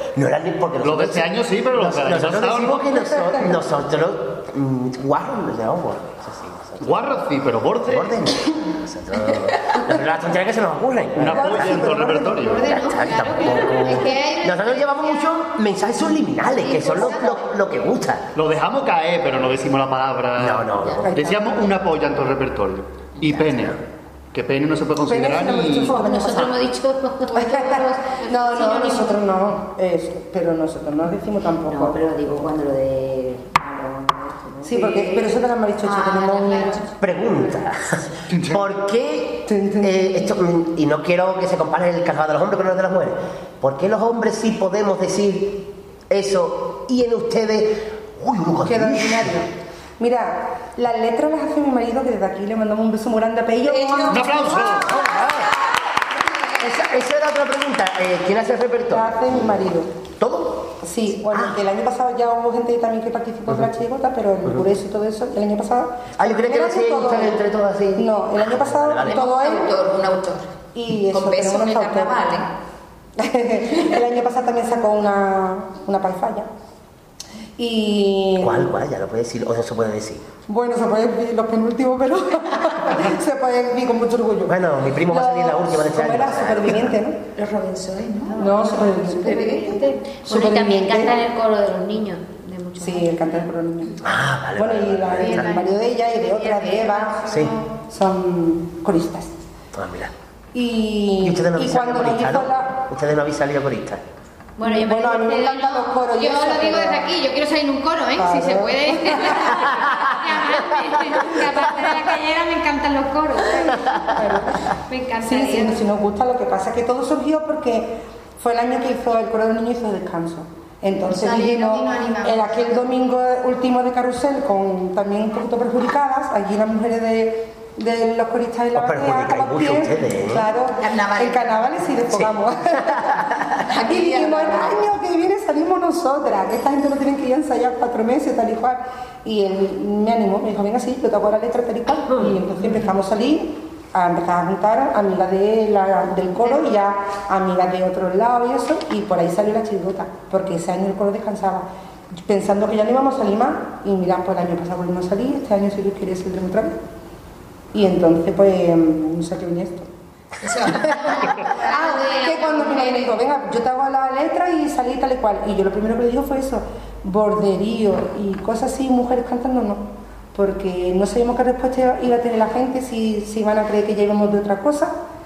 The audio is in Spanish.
No eran ni porque Los de nosotros- este año sí, pero los del año Nosotros pasado decimos no. que nosotros, nosotros mm, guarros no llevamos borde. Eso sí, nosotros- Guarros sí, pero borde. Borde no. Nosotros, nosotros las tonterías que se nos ocurren. Una polla en todo el repertorio. Es que hay una- Nosotros llevamos muchos mensajes subliminales, que son lo, lo- lo que gusta. Lo dejamos caer, pero no decimos la palabra. No, no, no. Decíamos una polla en todo el repertorio. Y pene. Que pene no se puede considerar Pene, sí, lo hemos ni. dicho, joder, Nosotros hemos dicho. No, no, Sinónimo. nosotros no, eso, pero nosotros no decimos tampoco. No, pero digo, cuando lo de. Sí, porque, pero eso de la marichocha Ah, tenemos un... Pregunta. ¿Por qué eh, esto, mm, y no quiero que se compare el carnaval de los hombres con el de las mujeres? ¿Por qué los hombres sí podemos decir eso y en ustedes, uy, un Queda ordinario. Mira, las letras las hace mi marido, que desde aquí le mandamos un beso muy grande a Pello. ¡Un aplauso! Esa, esa era otra pregunta. Eh, ¿Quién hace el Las repertorio? hace mi marido. ¿Todo? Ah. Sí, bueno, que el año pasado ya hubo gente también que participó de la chirigota, pero el Gureso y todo eso, el año pasado... Ah, yo creía que Era lo hacían todo ustedes él. entre todos así. No, el año pasado Vale, vale. todo Un él... autor, un autor. Y eso, Con besos tenemos en el los autores. carnaval, ¿eh? el año pasado también sacó una, una palfalla. Y ¿Cuál, cuál? Ya lo puede decir, o no se puede decir. bueno, se puede decir los penúltimos, pero se puede decir con mucho orgullo. Bueno, mi primo va a salir la última de este Como era año. superviviente, ¿no? Los Robinsones, ¿no? No, superviviente. Bueno, y también Superviviente. cantan el coro de los niños, de muchos Sí, el cantar por los niños. Ah, vale. Bueno, vale, y la, vale, el vale. marido de ella y de otra, de Eva, Sí. son coristas. Ah, mira. Y, Y ustedes no habéis salido cuando nos coristas, dijo ¿no? la... Ustedes no habéis salido coristas. Bueno, yo me Bueno, a mí me dice, encantan los coros. y Yo eso, lo digo pero- desde aquí, yo quiero salir en un coro, ¿eh? Si se Claro. puede. Que aparte que aparte de la callera me encantan los coros. Me Sí, sí, encantaría. no, sí nos gusta. Lo que pasa es que todo surgió porque fue el año que hizo el coro del niño hizo descanso. Entonces Salieron dijimos, y nos animamos. en aquel domingo último de carrusel, con también un poquito perjudicadas, allí las mujeres de, de los coristas de la Os batea, perjudicáis a los Oh, mucho pies, ustedes, ¿eh? Claro, Carnavales. en carnavales sí desfogamos. Aquí dijimos, el año que viene salimos nosotras, que esta gente no tiene que ir a ensayar cuatro meses, tal y cual. Y él me animó, me dijo, venga, sí, yo te hago la letra, tal y cual. Y entonces empezamos a salir, a empezar a juntar amigas de la- del coro y ya amigas de otros lados y eso. Y por ahí salió la chirigota, porque ese año el coro descansaba. Pensando que ya no íbamos a salir más, y mirad, pues el año pasado volvimos a salir, este año si Dios quiere saldremos otra vez. Y entonces, pues, no sé a qué venía esto. Ah, que cuando mi marido me dijo, venga, yo te hago la letra y salí tal y cual. Y yo lo primero que le dijo fue eso, borderío y cosas así, mujeres cantando no. Porque no sabíamos qué respuesta iba a tener la gente, si, si iban a creer que ya íbamos de otra cosa,